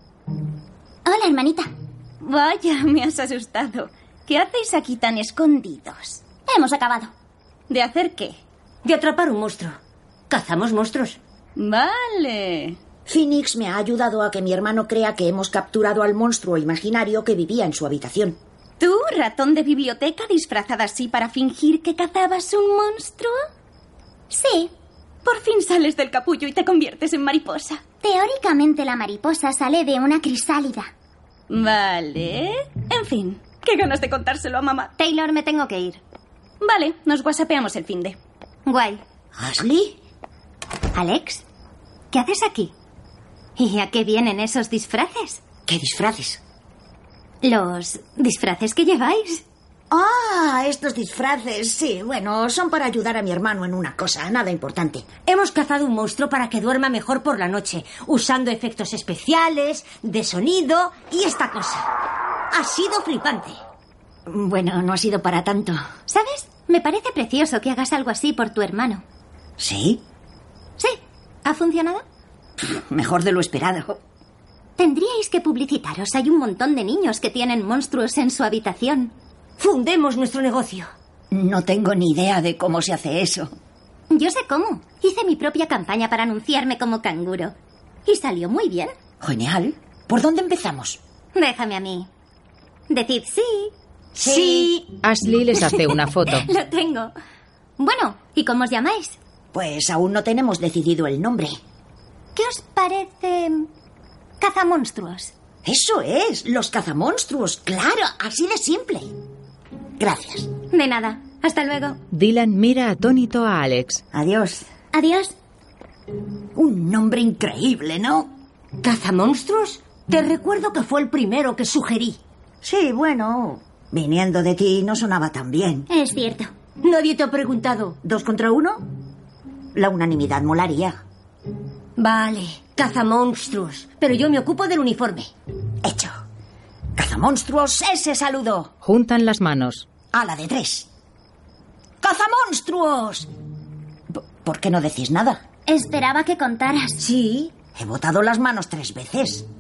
Hola, hermanita. Vaya, me has asustado. ¿Qué hacéis aquí tan escondidos? Hemos acabado. ¿De hacer qué? De atrapar un monstruo. Cazamos monstruos. Vale. Phoenix me ha ayudado a que mi hermano crea que hemos capturado al monstruo imaginario que vivía en su habitación. ¿Tú, ratón de biblioteca, disfrazada así para fingir que cazabas un monstruo? Sí. Por fin sales del capullo y te conviertes en mariposa. Teóricamente la mariposa sale de una crisálida. Vale. En fin, qué ganas de contárselo a mamá. Taylor, me tengo que ir. Vale, nos whatsappeamos el fin de. Guay. ¿Ashley? ¿Alex? ¿Qué haces aquí? ¿Y a qué vienen esos disfraces? ¿Qué disfraces? Los disfraces que lleváis. Ah, estos disfraces. Sí, bueno, son para ayudar a mi hermano en una cosa, nada importante. Hemos cazado un monstruo para que duerma mejor por la noche, usando efectos especiales, de sonido y esta cosa. Ha sido flipante. Bueno, no ha sido para tanto. ¿Sabes? Me parece precioso que hagas algo así por tu hermano. ¿Sí? Sí. ¿Ha funcionado? Mejor de lo esperado. Tendríais que publicitaros. Hay un montón de niños que tienen monstruos en su habitación. Fundemos nuestro negocio. No tengo ni idea de cómo se hace eso. Yo sé cómo. Hice mi propia campaña para anunciarme como canguro. Y salió muy bien. Genial. ¿Por dónde empezamos? Déjame a mí. Decid sí. Sí. sí. Ashley les hace una foto. Lo tengo. Bueno, ¿y cómo os llamáis? Pues aún no tenemos decidido el nombre. ¿Qué os parece Cazamonstruos. Eso es, los cazamonstruos, claro, así de simple. Gracias. De nada, hasta luego. Dylan mira atónito a Alex. Adiós. Adiós. Un nombre increíble, ¿no? ¿Cazamonstruos? Te recuerdo que fue el primero que sugerí. Sí, bueno, viniendo de ti no sonaba tan bien. Es cierto. Nadie te ha preguntado. ¿Dos contra uno? La unanimidad molaría. Vale, cazamonstruos. Pero yo me ocupo del uniforme. Hecho. Cazamonstruos, ese saludo. Juntan las manos. A la de tres. ¡Cazamonstruos! ¿Por qué no decís nada? Esperaba que contaras. Sí, he botado las manos tres veces.